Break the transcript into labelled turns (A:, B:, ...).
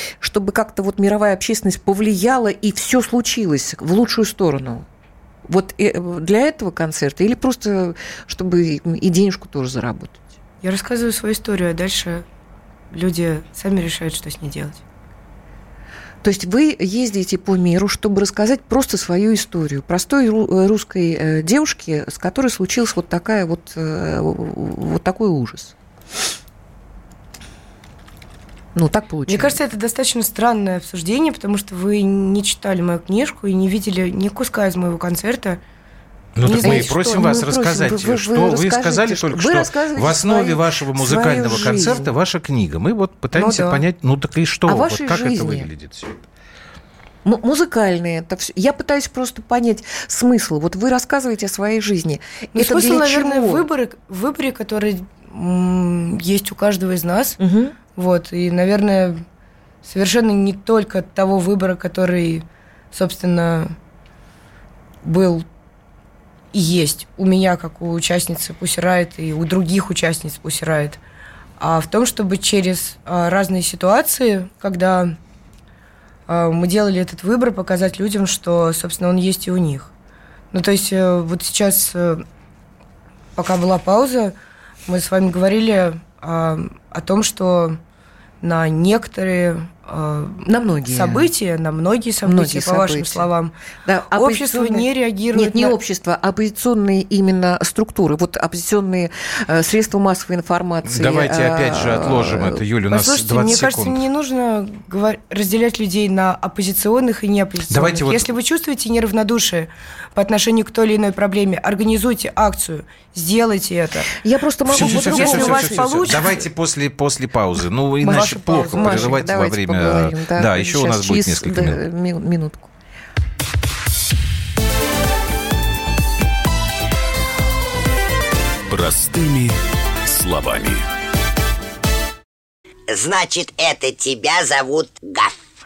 A: чтобы как-то вот мировая общественность повлияла и все случилось в лучшую сторону. Вот э, для этого концерта или просто чтобы и денежку тоже заработать?
B: Я рассказываю свою историю, а дальше люди сами решают, что с ней делать.
A: То есть вы ездите по миру, чтобы рассказать просто свою историю простой э, русской э, девушки, с которой случился вот такая вот вот такой ужас. Ну так получилось.
B: Мне кажется, это достаточно странное обсуждение, потому что вы не читали мою книжку и не видели ни куска из моего концерта.
C: Ну,
B: Не
C: так мы
B: знаете,
C: и просим
A: что?
C: вас
A: Мы просим,
C: рассказать,
A: вы-
C: что
A: вы
C: вы, сказали
A: что-
C: только
A: вы
C: что в основе
A: свою-
C: вашего
A: свою
C: музыкального
A: жизнь.
C: концерта ваша книга. Мы вот пытаемся
B: Ну да.
C: понять, ну так и что,
A: А
C: вот как это
A: жизни?
C: выглядит все это.
A: М- музыкальные это все. Я пытаюсь просто понять смысл. Вот вы рассказываете о своей жизни.
B: Ну,
A: это
B: смысл,
A: для
B: наверное,
A: чего?
B: в выборе, который есть у каждого из нас.
A: Мгм.
B: Вот, и, наверное, совершенно не только того выбора, который, собственно, был и есть у меня, как у участницы Riot и у других участниц Riot, а в том, чтобы через а, разные ситуации, когда а, мы делали этот выбор, показать людям, что, собственно, он есть и у них. Ну, то есть э, вот сейчас, э, пока была пауза, мы с вами говорили а, о том, что на некоторые
A: На многие
B: события, на многие события,
A: Многие
B: по вашим
A: события.
B: словам,
A: Да,
B: общество не реагирует
A: Нет, не
B: на...
A: общество, а оппозиционные именно структуры, вот оппозиционные э, средства массовой информации.
C: Давайте опять же
A: э,
C: отложим это, Юля, у нас
B: Послушайте,
C: 20
B: мне
C: секунд.
B: кажется, не нужно говор- разделять людей на оппозиционных и неоппозиционных.
C: Давайте вот-
B: Если вы чувствуете неравнодушие по отношению к той или иной проблеме, организуйте акцию, сделайте это.
A: Я просто могу
C: всё,
A: по-другому
C: всё,
B: Если у
C: всё,
B: вас получится-
C: Давайте после, после паузы. Ну, иначе плохо.
A: Машенька,
C: прерывать во время...
A: поговорим,
C: Да, еще у нас будет несколько
A: да,
C: минут.
A: ми- минутку.
D: Простыми словами.
E: Значит, это тебя зовут Гаф.